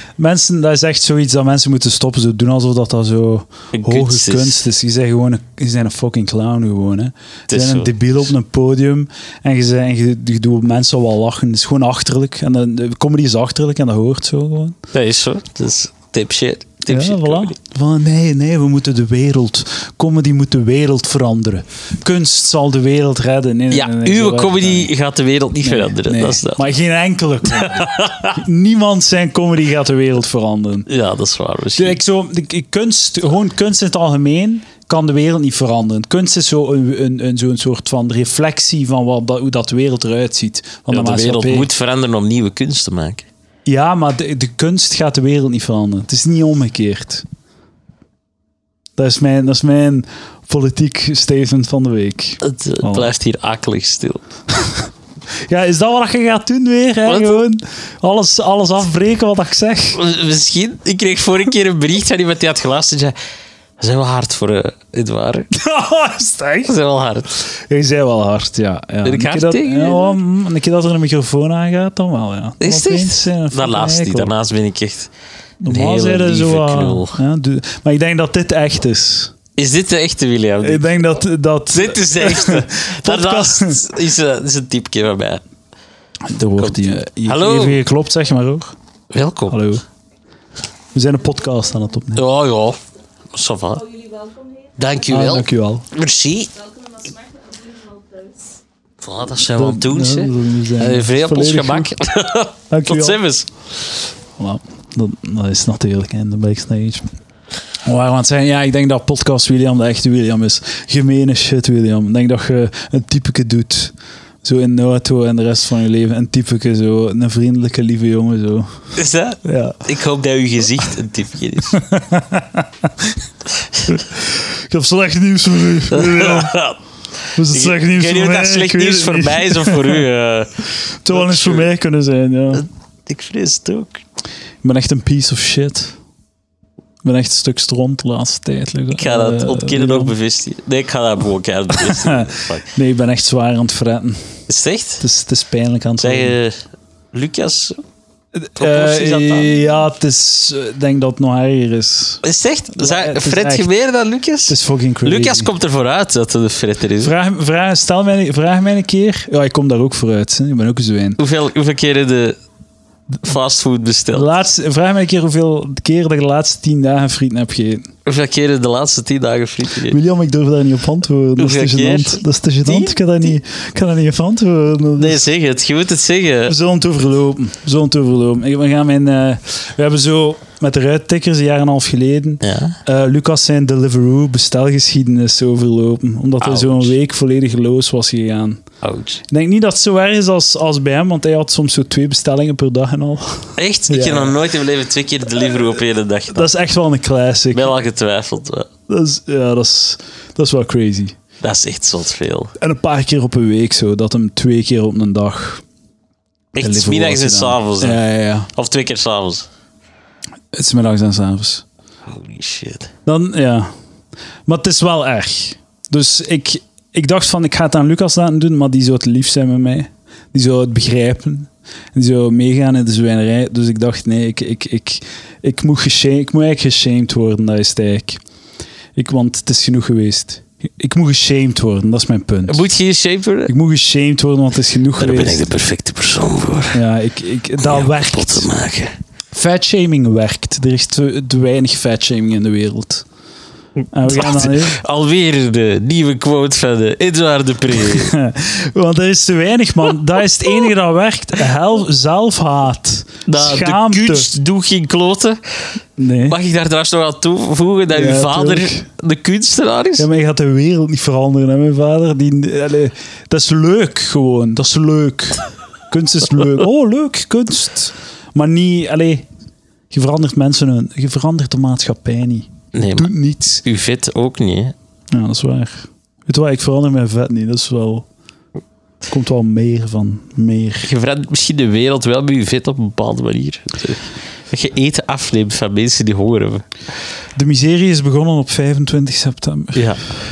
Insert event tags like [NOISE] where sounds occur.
Mensen, dat is echt zoiets dat mensen moeten stoppen. Ze doen alsof dat, dat zo Een hoge kunst kunst is. is. Je, bent gewoon een, je bent een fucking clown gewoon. Hè. Je is bent een zo. debiel op een podium en je, bent, je, je doet mensen wel lachen. Het is gewoon achterlijk. En dan, de comedy is achterlijk en dat hoort zo gewoon. Dat is zo. Dat is dipshit. ja, Dipshit comedy. voilà. Van, nee, nee, we moeten de wereld. Comedy moet de wereld veranderen. Kunst zal de wereld redden. Nee, nee, Ja, nee, nee, zo uw werkt dat niet. comedy gaat de wereld niet Nee, veranderen. nee. Dat is dat. Maar geen enkele comedy. [LAUGHS] Niemand zijn comedy gaat de wereld veranderen. Ja, dat is waar. Dus Misschien. ik zo, ik, ik- kunst, gewoon kunst in het algemeen kan de wereld niet veranderen. Kunst is zo'n een, een, een, zo'n soort van reflectie van wat, dat, hoe dat de wereld eruit ziet. Van Ja, de wereld maatschappij. moet veranderen om nieuwe kunst te maken. Ja, maar de, de kunst gaat de wereld niet veranderen. Het is niet omgekeerd. Dat is mijn, dat is mijn politiek statement van de week. Het, het Oh. blijft hier akelig stil. Ja, is dat wat je gaat doen weer? Hè? Wat? Gewoon alles, alles afbreken wat ik zeg. Misschien, ik kreeg vorige keer een bericht van iemand die had geluisterd en zei... "We Zijn wel hard voor eh, Edouard. [LAUGHS] We is het echt? Zijn wel hard. Je zei wel hard, ja. ja. ik Een keer hard dat, tegen je? ja, mm, een keer dat er een microfoon aangaat, dan wel, ja. Is het Opeens, echt? eh, een Daarnaast fucking niet. eikel. Daarnaast ben ik echt een Normaal zijn hele er lieve zo wat- knul. ja, doe- Maar ik denk dat dit echt is. Is dit de echte William? Ik denk dat... dat Dit is de [LAUGHS] echte. Daarnaast Podcast. is, eh, is een typje van mij. Er wordt hier, hier Hallo? even geklopt, zeg maar ook. Welkom. Hallo. We zijn een podcast aan het opnemen. Ja, ja. Ça va. Dank u Ah, wel. dank u wel. Merci. Voilà, dat zijn we aan het doen, Ja, hè. we zijn Eh, Vrij op ons volledig gemak. Dank u [LAUGHS] Tot wel. ziens. Voilà. Dat, dat is natuurlijk en de backstage. We waren aan het zeggen, ja, ik denk dat podcast William de echte William is. Gemene shit, William. Ik denk dat je een typeke doet. Zo in de auto en de rest van je leven. Een typeke, zo. Een vriendelijke, lieve jongen, zo. Is dat? Ja. Ik hoop dat uw gezicht een tipje [LAUGHS] is. Ik heb slecht nieuws voor [LAUGHS] u, William. Was het slecht nieuws ik weet voor niet of mij? dat Ik slecht weet nieuws het voor niet. mij is of voor [LAUGHS] u. eh. Het zou wel eens voor mij kunnen zijn, ja. ik vrees het ook. Ik ben echt een piece of shit. Ik ben echt een stuk stront de laatste tijd. Ik ga dat Eh, ontkennen William. ook bevestigen. Nee, ik ga dat gewoon keihard bevestigen. Fuck. [LAUGHS] Nee, ik ben echt zwaar aan het fretten. Is het echt? Het is, het is pijnlijk aan het Zeg worden. je Lucas? Eh, Proporties aan het aannemen? ja, het is... eh, Ik denk dat het nog erger is. Is het echt? Zijn- het is Fred echt. je meer dan Lucas? Het is fucking crazy. Lucas komt er vooruit dat het een Fred er is. Vraag, vraag, stel mij, vraag mij een keer. Ja, ik kom daar ook vooruit. Hè. Ik ben ook een zwijn. Hoeveel, hoeveel keer heb je fastfood De besteld? laatste, vraag mij een keer hoeveel keer dat ik de laatste tien dagen frieten heb gegeten. hoeveel keer heb je de laatste tien dagen friet gegeten? William, ik durf daar niet op antwoorden. Dat is te Hoeveel gênant. keer? Dat is te Tien? gênant. Ik kan daar niet, ik kan daar niet op antwoorden. Dat Nee, is- zeg het. Je moet het We zeggen. zullen het overlopen. We zullen het overlopen. Ik- We, gaan mijn, eh, we hebben zo met de ruittikkers een jaar en een half geleden Ja. Eh, Lucas zijn Deliveroo bestelgeschiedenis overlopen. Omdat hij Ouch. zo'n week volledig loos was gegaan. Oud. Ik denk niet dat het zo erg is als, als bij hem, want hij had soms zo twee bestellingen per dag en al. [LAUGHS] Echt? Ik heb Ja. nog nooit in mijn leven twee keer Deliveroo op één dag gedaan. Dat is echt wel een Ik classic. ben al getwijfeld. maar Dat is, ja, dat is, dat is wel crazy. Dat is echt zot veel. En een paar keer op een week zo, dat hem twee keer op een dag. Echt, Deliveroo s middags en had gedaan. s'avonds. hè. Ja, ja, ja. Of twee keer s'avonds. Het is middags en s'avonds. Holy shit. Dan, ja. Maar het is wel erg. Dus ik, ik dacht van, ik ga het aan Lucas laten doen, maar die zou het lief zijn met mij. Die zou het begrijpen. Die zou meegaan in de zwijnerij. Dus ik dacht, nee, ik, ik, ik, ik, moet, geshamed, ik moet eigenlijk geshamed worden, dat is het eigenlijk. Ik, want het is genoeg geweest. Ik moet geshamed worden, dat is mijn punt. Moet je je shape worden? Ik moet geshamed worden, want het is genoeg Daar ben ik geweest. de perfecte persoon voor. Ja, ik, ik, dat Om jou kapot werkt. te maken. Fatshaming werkt. Er is te, te weinig fatshaming in de wereld. Hm. En we gaan dan even- Alweer de nieuwe quote van de Edouard de [LAUGHS] Pre. Want er is te weinig, [LAUGHS] man. Dat is het enige dat werkt. Hel, zelfhaat. Dat de schaamte. kunst doet geen kloten. nee. Mag ik daar trouwens nog aan toevoegen dat Ja, uw vader tuurlijk. de kunstenaar is? Ja, maar je gaat de wereld niet veranderen, hè, mijn vader. Die, allee, dat is leuk, gewoon. Dat is [LAUGHS] leuk. kunst is leuk. Oh, leuk, kunst. Maar niet, allee, je verandert mensen, hun- je verandert de maatschappij niet. Nee, Doet maar niets. uw vet ook niet. Hè? Ja, dat is waar. Weet je wat, ik verander mijn vet niet. Dat is wel... Er komt wel meer van. Meer. Je verandert misschien de wereld wel met uw vet op een bepaalde manier. Dat je eten afneemt van mensen die honger hebben. De miserie is begonnen op 25 september. Ja,